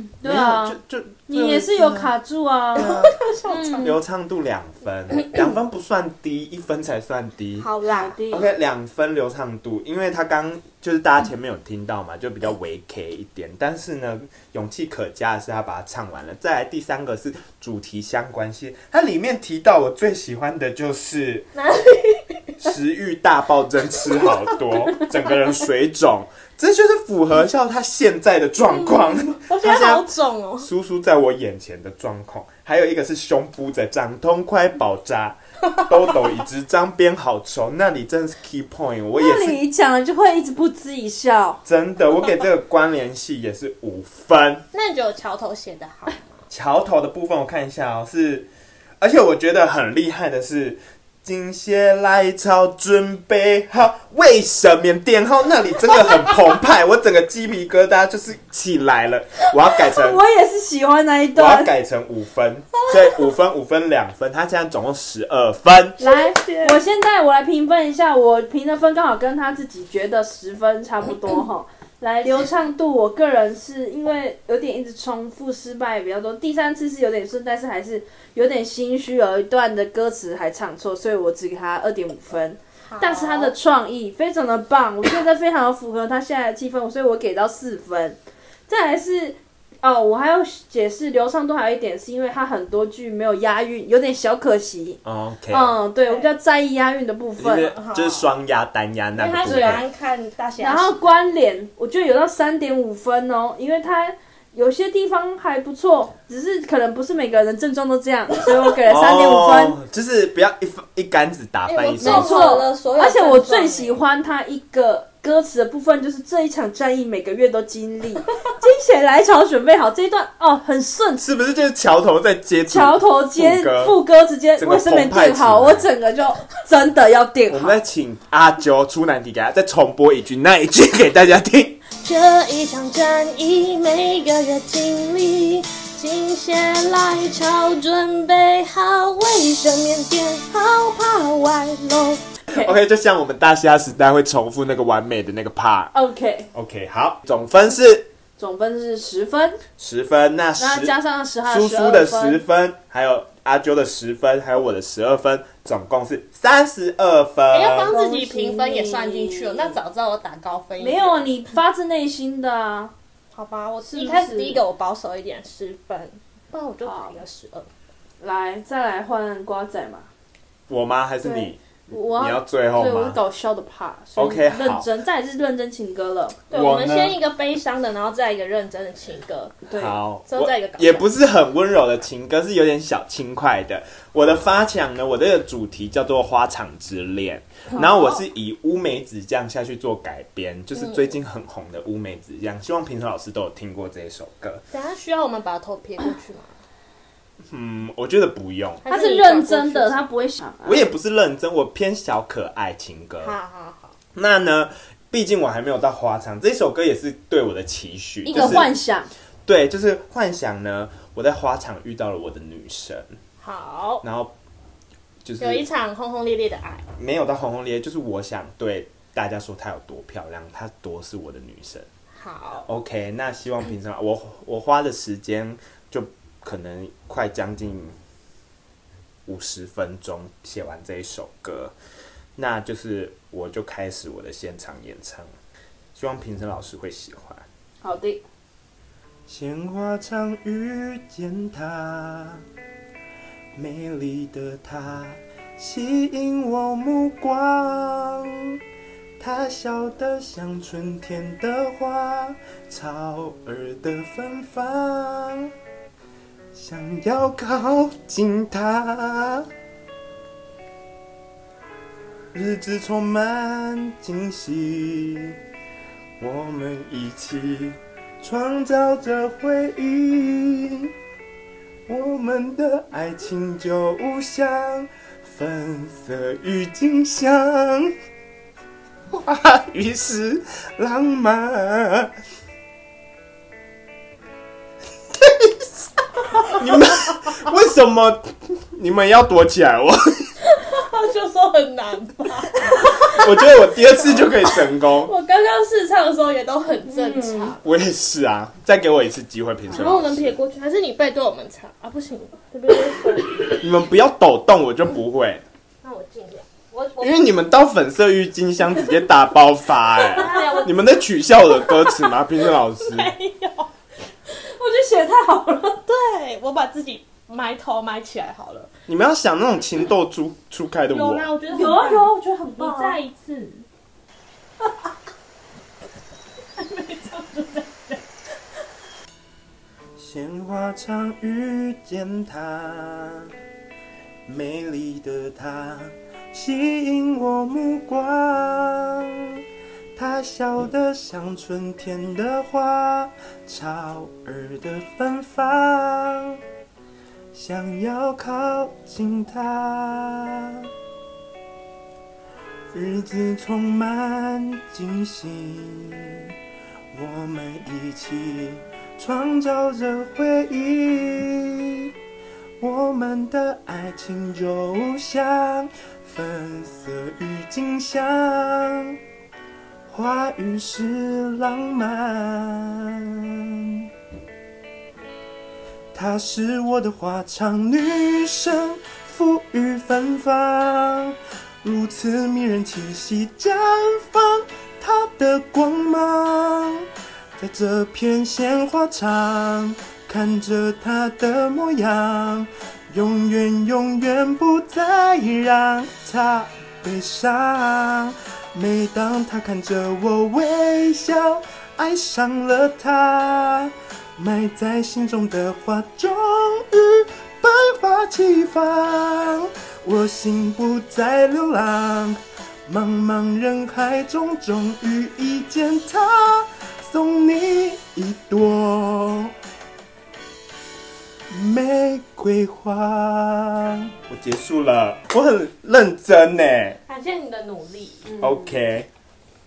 对啊没有，就就你也是有。卡住啊。笑场。流畅度两分，两分不算低，一分才算低。好好啦，的 OK，两分流畅度，因为他刚就是大家前面有听到嘛，就比较微 K 一点，但是呢，勇气可嘉的是他把它唱完了。再来第三个是主题相关性，它里面提到我最喜欢的就是哪里食欲大暴增，吃好多， 整个人水肿，这就是符合像他现在的状况。我觉他现得好在肿哦。叔叔在我眼前的状况，还有一个是胸部在胀痛，快爆炸， 痘痘已直张，边好稠，那里真是 key point，我也那是你一讲了就会一直不知一笑。真的，我给这个关联系也是五分。那你觉得桥头写的 好吗？桥头的部分我看一下哦，是，而且我觉得很厉害的是。金蟹来潮，准备好。为什么缅甸号那里真的很澎湃？我整个鸡皮疙瘩就是起来了。我要改成我也是喜欢那一我要段。改成五分，所以五分五分两分，他现在总共十二分。来谢谢，我现在我来评分一下，我评的分刚好跟他自己觉得十分差不多哈。来，流畅度，我个人是因为有点一直重复失败比较多，第三次是有点顺，但是还是有点心虚，有一段的歌词还唱错，所以我只给他二点五分。但是他的创意非常的棒，我觉得非常的符合他现在的气氛，所以我给到四分。再来是哦，我还要解释流畅度还有一点是因为他很多句没有押韵，有点小可惜。哦 OK，、嗯，对，我比较在意押韵的部就是分。就是双压单压那因为个他部喜分。欢看大写，然后关联，我觉得有到三点五分哦，因为它有些地方还不错，只是可能不是每个人的症状都这样，所以我给了三点五分。哦，就是不要一分一竿子打哎翻我一知艘道船。没综合了所错，有而且我最症状喜欢它一个歌词的部分，就是这一场战役每个月都经历，惊血来潮准备好这一段哦，很顺。是不是就是桥头在接触？桥头接副歌副歌直接整个卫生棉澎湃垫好，起来我整个就真的要垫我们好。再请阿啾出难题，给他再重播一句那一句给大家 听。这一场战役每个月经历，心血来潮准备好，卫生棉垫好，怕外露。 OK，就像我们大虾时代会重复那个完美的那个 part。 OK， OK，好，总分是总分是十分，十分，那十那加上十号叔叔的十分，分，还有阿啾的十分，还有我的十二分，总共是三十二分。哎要帮自己评分也算进去了，哦那早知道我打高分一点没有，你发自内心的啊。好吧，我不一是开始第一个我保守一点，十分，不然我就打好一个十二。来，再来换瓜仔嘛。我吗？还是你？我你要最后对，我是吗？搞笑的 part，所以 OK，好认真，再来是认真情歌了。对，我我们呢先一个悲伤的，然后再一个认真的情歌。对，好，最后我再一个搞笑也不是很温柔的情歌，是有点小轻快的。我的发想呢，我这个主题叫做《花场之恋》，然后我是以乌梅子酱下去做改编，就是最近很红的乌梅子酱，希望评审老师都有听过这一首歌。等一下需要我们把头撇过去吗？嗯，我觉得不用，他是认真的，他不会想啊。我也不是认真，我偏小可爱情歌。好好好，那呢，毕竟我还没有到花场，这首歌也是对我的期许，一就个是幻想，对，就是幻想呢，我在花场遇到了我的女神，好，然后就是有一场轰轰烈烈的爱。没有到轰轰烈烈，就是我想对大家说她有多漂亮，她多是我的女神。好， OK，那希望平常我我花的时间就可能快将近五十分钟写完这一首歌。那就是我就开始我的现场演唱，希望评审老师会喜欢。好的，鲜花常遇见她，美丽的她吸引我目光。她笑得像春天的花，草儿的芬芳。想要靠近她，日子充满惊喜，我们一起。创造着回忆，我们的爱情就像粉色郁金香，花语是浪漫。你们为什么你们要躲起来？我他就说很难吧。我觉得我第二次就可以成功。我刚刚试唱的时候也都很正常。我也是啊，再给我一次机会，评审然后我老们师，撇过去，还是你背对我们唱啊？不行，这边有手你们不要抖动，我就不会。那我尽量。我我因为你们到粉色郁金香直接大爆发哎、哎呀，我你们在取笑我的歌词吗？ 评审老师，没有，我觉得写得太好了。对我把自己埋头埋起来好了。你们要想那种情窦初初开的有我，啦，我觉得很有啊棒有啊，我觉得很棒、你啊。再一次。鲜花常遇见她，美丽的她吸引我目光。她笑得像春天的花，草儿的芬芳。想要靠近她，日子充满惊喜。我们一起创造着回忆，我们的爱情就像粉色郁金香，花语是浪漫。她是我的花场女神，馥郁芬芳，如此迷人气息绽放她的光芒，在这片鲜花场，看着她的模样，永远永远不再让她悲伤。每当她看着我微笑，爱上了她。埋在心中的花，嗯终于百花齐放。我心不再流浪，茫茫人海中，终于遇见她，送你一朵玫瑰花。我结束了，我很认真呢。感谢你的努力。嗯嗯 OK，